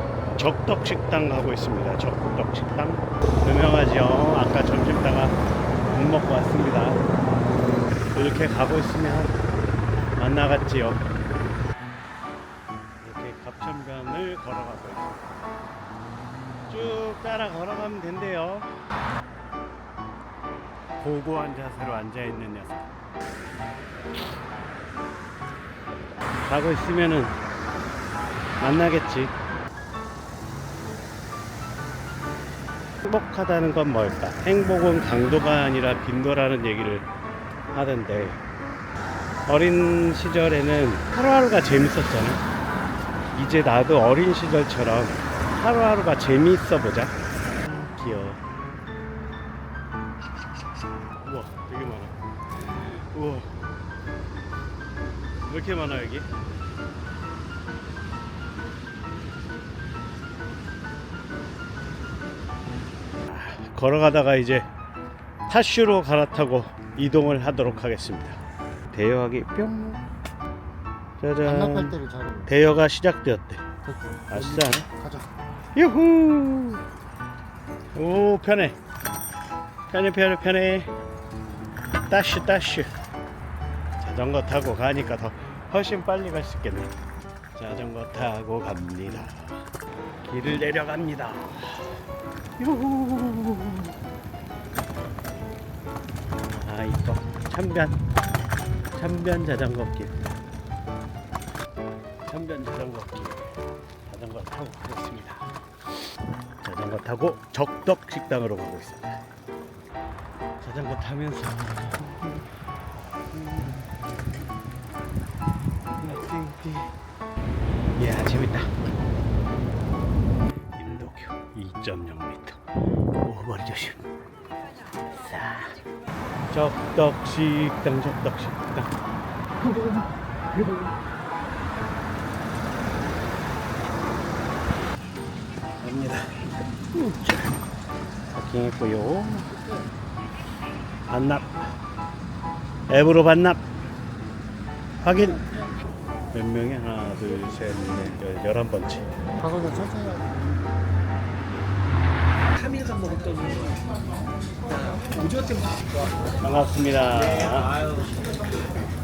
적덕식당 가고 있습니다. 적덕식당 유명하죠. 아까 점심 다가 못 먹고 왔습니다. 이렇게 가고 있으면 만나갔지요. 이렇게 갑천변을 걸어가고 있습니다. 쭉 따라 걸어가면 된대요. 고고한 자세로 앉아 있는 녀석. 가고 있으면은 만나겠지. 행복하다는 건 뭘까? 행복은 강도가 아니라 빈도라는 얘기를 하던데 어린 시절에는 하루하루가 재밌었잖아. 이제 나도 어린 시절처럼 하루하루가 재미있어 보자. 귀여워. 우와, 되게 많아. 우와. 왜 이렇게 많아, 여기? 걸어가다가 이제 타슈로 갈아타고 이동을 하도록 하겠습니다. 대여하기 뿅. 짜잔. 대여가 시작되었대. 아싸. 가자. 유후. 오 편해. 편해 편해 편해. 다쉬 다쉬. 자전거 타고 가니까 더 훨씬 빨리 갈 수 있겠네. 자전거 타고 갑니다. 길을 내려갑니다. 유후. 아 이뻐. 참변. 참변 자전거 길. 참변 자전거 길. 자전거 타고 가겠습니다. 자전거 타고 적덕 식당으로 가고 있습니다. 자전거 타면서 이야 재밌다. 인도교 2.0m 오버리 조심. 자 적덕 식당 적덕 식당. 갑니다. 파킹했고요. 반납. 앱으로 반납. 확인. 몇 명이 하나, 둘, 셋, 넷, 열, 열한 번째. 가서도 천천히. 3일간 먹었더니 오징어 찜 반갑습니다. 아유